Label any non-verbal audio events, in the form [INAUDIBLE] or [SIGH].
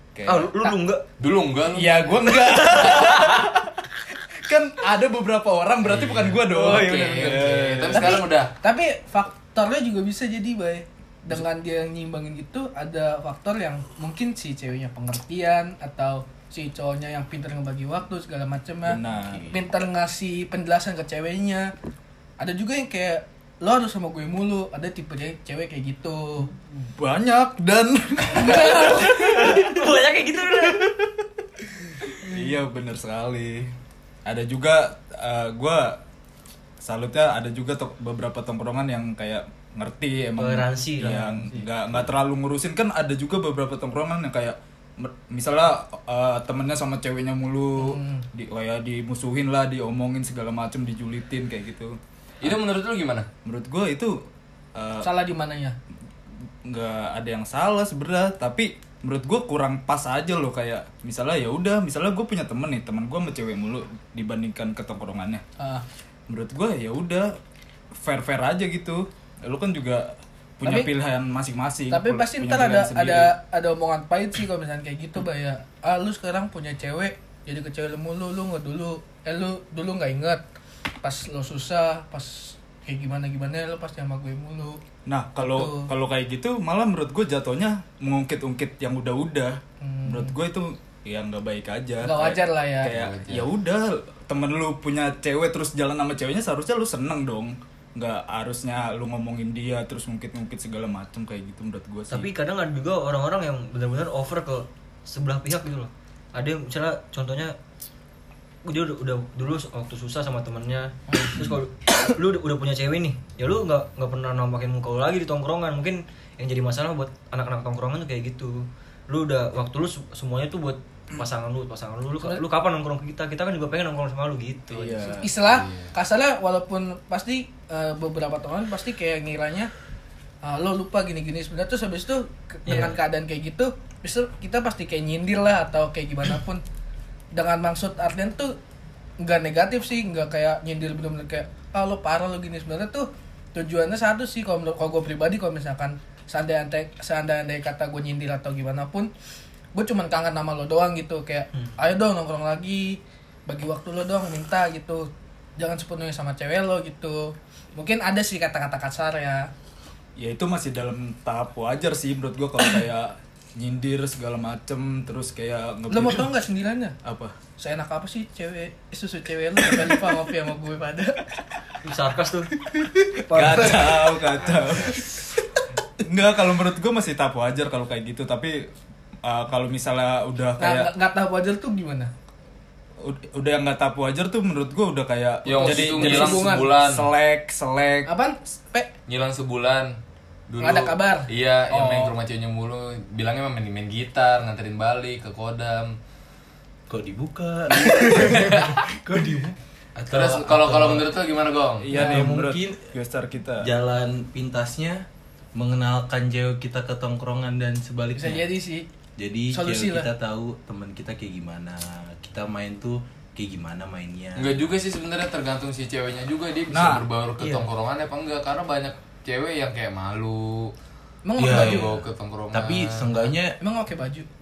Ah, lu, lu Kayak dulu enggak? Dulu enggak Iya, lu Ya gua enggak. [LAUGHS] kan ada beberapa orang berarti bukan gua dong. Oke oke. Tapi sekarang udah Tapi faktornya juga bisa jadi bay. Dengan dia yang nyimbangin gitu ada faktor yang mungkin si ceweknya pengertian atau si cowoknya yang pintar ngebagi waktu segala macamnya. Benar. pintar ngasih penjelasan ke ceweknya ada juga yang kayak lo harus sama gue mulu ada tipe dia- cewek kayak gitu Banyak dan [LAUGHS] Banyak kayak gitu udah. Iya bener sekali. Ada juga eh, gua salutnya ada juga to- beberapa tongkrongan yang kayak ngerti emang Toleransi lah. yang nggak nggak terlalu ngurusin kan ada juga beberapa tongkrongan yang kayak mer- misalnya eh, temennya sama ceweknya mulu Hmm. di kayak dimusuhin lah diomongin segala macem dijulitin kayak gitu Itu menurut lu gimana? menurut gua itu eh, salah di mananya nggak ada yang salah sebenarnya tapi menurut gue kurang pas aja loh kayak misalnya ya udah misalnya gue punya temen nih teman gue sama cewek mulu dibandingkan ke tongkrongannya Ah. menurut gue ya udah fair fair aja gitu lu kan juga punya Tapi- pilihan masing-masing tapi pul- pasti punya ntar ada pilihan sendiri. ada ada omongan pahit sih kalau misalnya kayak gitu bay ya ah lu sekarang punya cewek jadi ke cewek lu mulu lu nggak dulu eh lu dulu nggak inget pas lo susah pas kayak gimana gimana lo pasti sama gue mulu Nah, kalau Betul. kalau kayak gitu malah menurut gue jatuhnya mengungkit-ungkit yang udah-udah. Hmm. Menurut gue itu ya nggak baik aja. Nggak wajar lah ya. Kayak Nggak wajar. ya udah temen lu punya cewek terus jalan sama ceweknya seharusnya lu seneng dong. Nggak harusnya lu ngomongin dia terus ngungkit-ngungkit segala macem kayak gitu menurut gue sih. tapi kadang ada juga orang-orang yang benar-benar over ke sebelah pihak gitu loh ada yang misalnya contohnya dia udah, udah dulu waktu susah sama temennya terus kalau [COUGHS] lu udah, udah punya cewek nih ya lu nggak nggak pernah nampakin muka lu lagi di tongkrongan mungkin yang jadi masalah buat anak-anak tongkrongan tuh kayak gitu lu udah waktu lu se- semuanya tuh buat pasangan lu pasangan lu lu, ka- lu kapan nongkrong ke kita kita kan juga pengen nongkrong sama lu gitu Iya. istilah kasarnya walaupun pasti eh, beberapa teman pasti kayak ngiranya ah, lo lupa gini-gini sebenarnya terus habis itu ke- Iya. dengan keadaan kayak gitu habis itu kita pasti kayak nyindir lah atau kayak [CLEARS THROAT] gimana pun dengan maksud artian tuh nggak negatif sih nggak kayak nyindir bener-bener kayak ah lo parah lo gini sebenarnya tuh tujuannya satu sih kalau menurut kalau gue pribadi kalau misalkan seandainya seandainya kata gue nyindir atau gimana pun gue cuman kangen sama lo doang gitu kayak ayo dong nongkrong lagi bagi waktu lo dong minta gitu jangan sepenuhnya sama cewek lo gitu mungkin ada sih kata-kata kasar ya ya itu masih dalam tahap wajar sih menurut gue kalau kayak [COUGHS] nyindir segala macem terus kayak lo mau ngebut tau nggak sendiriannya apa seenak apa sih cewek eh, susu cewek lo sampai lupa ngopi sama gue pada Lu sarkas tuh kacau kacau nggak kalau menurut gue masih tahap wajar kalau kayak gitu tapi uh, kalau misalnya udah nah kayak nggak- nggak tahu wajar tuh gimana ud- udah yang nggak tahap wajar tuh menurut gue udah kayak Yo, jadi itu jadi ngilang hubungan. sebulan. selek selek apaan pe Ngilang sebulan. Dulu Nggak ada kabar? Iya, yang Oh. main ke rumah ceweknya mulu. Bilangnya main main gitar, nganterin balik ke Kodam. Kok [LAUGHS] dibuka? Kok dibuka? Atau- Terus kalau kalau menurut lo gimana, Gong? iya nih Ya, menurut mungkin gestar kita Ya. jalan pintasnya mengenalkan cewek kita ke tongkrongan dan bisa sebaliknya. jadi sih Jadi Solusi cewek lah. kita tahu teman kita kayak gimana, kita main tuh kayak gimana mainnya. Enggak juga sih sebenarnya tergantung si ceweknya juga dia bisa Nah, berbaur ke tongkrongan apa enggak karena banyak cewek yang kayak malu. emang Iya, pakai baju Bawa ke tongkrongan. Tapi seenggaknya emang pakai baju